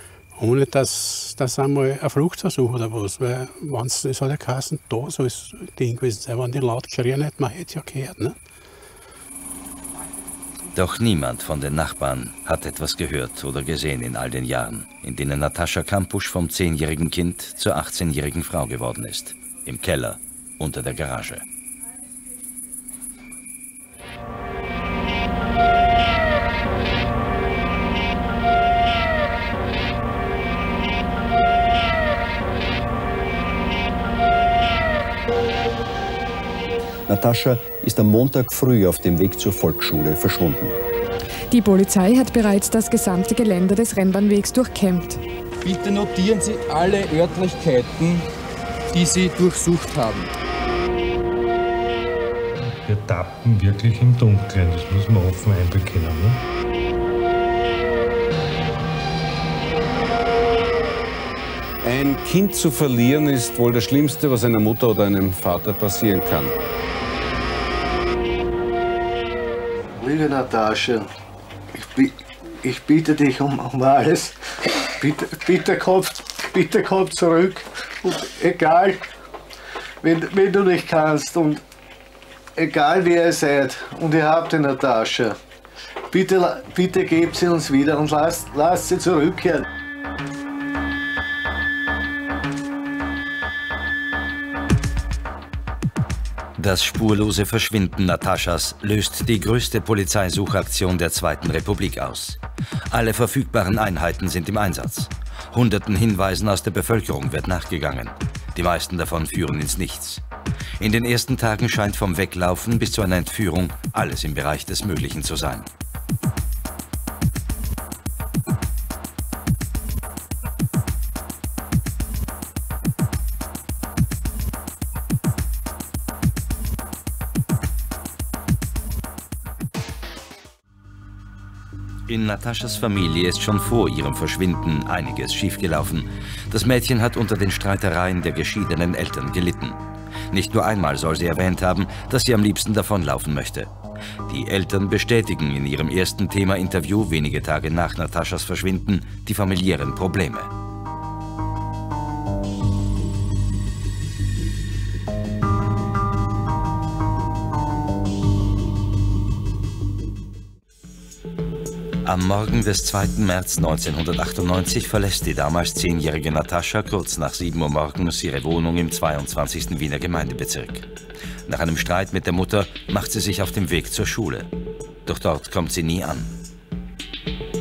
ohne dass das einmal ein Fluchtversuch oder was. Weil wenn's, es hat ja geheißen, da soll es Ding gewesen sein. Wenn die laut geschrien hätten, man hätte ja gehört. Ne? Doch niemand von den Nachbarn hat etwas gehört oder gesehen in all den Jahren, in denen Natascha Kampusch vom zehnjährigen Kind zur 18-jährigen Frau geworden ist. Im Keller, unter der Garage. Natascha ist am Montag früh auf dem Weg zur Volksschule verschwunden. Die Polizei hat bereits das gesamte Gelände des Rennbahnwegs durchkämmt. Bitte notieren Sie alle Örtlichkeiten, die Sie durchsucht haben. Wir tappen wirklich im Dunkeln, das muss man offen einbekennen. Ne? Ein Kind zu verlieren ist wohl das Schlimmste, was einer Mutter oder einem Vater passieren kann. Liebe Natascha, ich, ich bitte dich um, um alles. Bitte, bitte, komm, bitte komm zurück. Und egal, wenn, wenn du nicht kannst und egal wer ihr seid und ihr habt die Natascha, bitte, bitte gebt sie uns wieder und lasst, lasst sie zurückkehren. Das spurlose Verschwinden Nataschas löst die größte Polizeisuchaktion der Zweiten Republik aus. Alle verfügbaren Einheiten sind im Einsatz. Hunderten Hinweisen aus der Bevölkerung wird nachgegangen. Die meisten davon führen ins Nichts. In den ersten Tagen scheint vom Weglaufen bis zu einer Entführung alles im Bereich des Möglichen zu sein. In Nataschas Familie ist schon vor ihrem Verschwinden einiges schiefgelaufen. Das Mädchen hat unter den Streitereien der geschiedenen Eltern gelitten. Nicht nur einmal soll sie erwähnt haben, dass sie am liebsten davonlaufen möchte. Die Eltern bestätigen in ihrem ersten Thema-Interview wenige Tage nach Nataschas Verschwinden die familiären Probleme. Am Morgen des 2. März 1998 verlässt die damals zehnjährige Natascha kurz nach 7 Uhr morgens ihre Wohnung im 22. Wiener Gemeindebezirk. Nach einem Streit mit der Mutter macht sie sich auf den Weg zur Schule. Doch dort kommt sie nie an.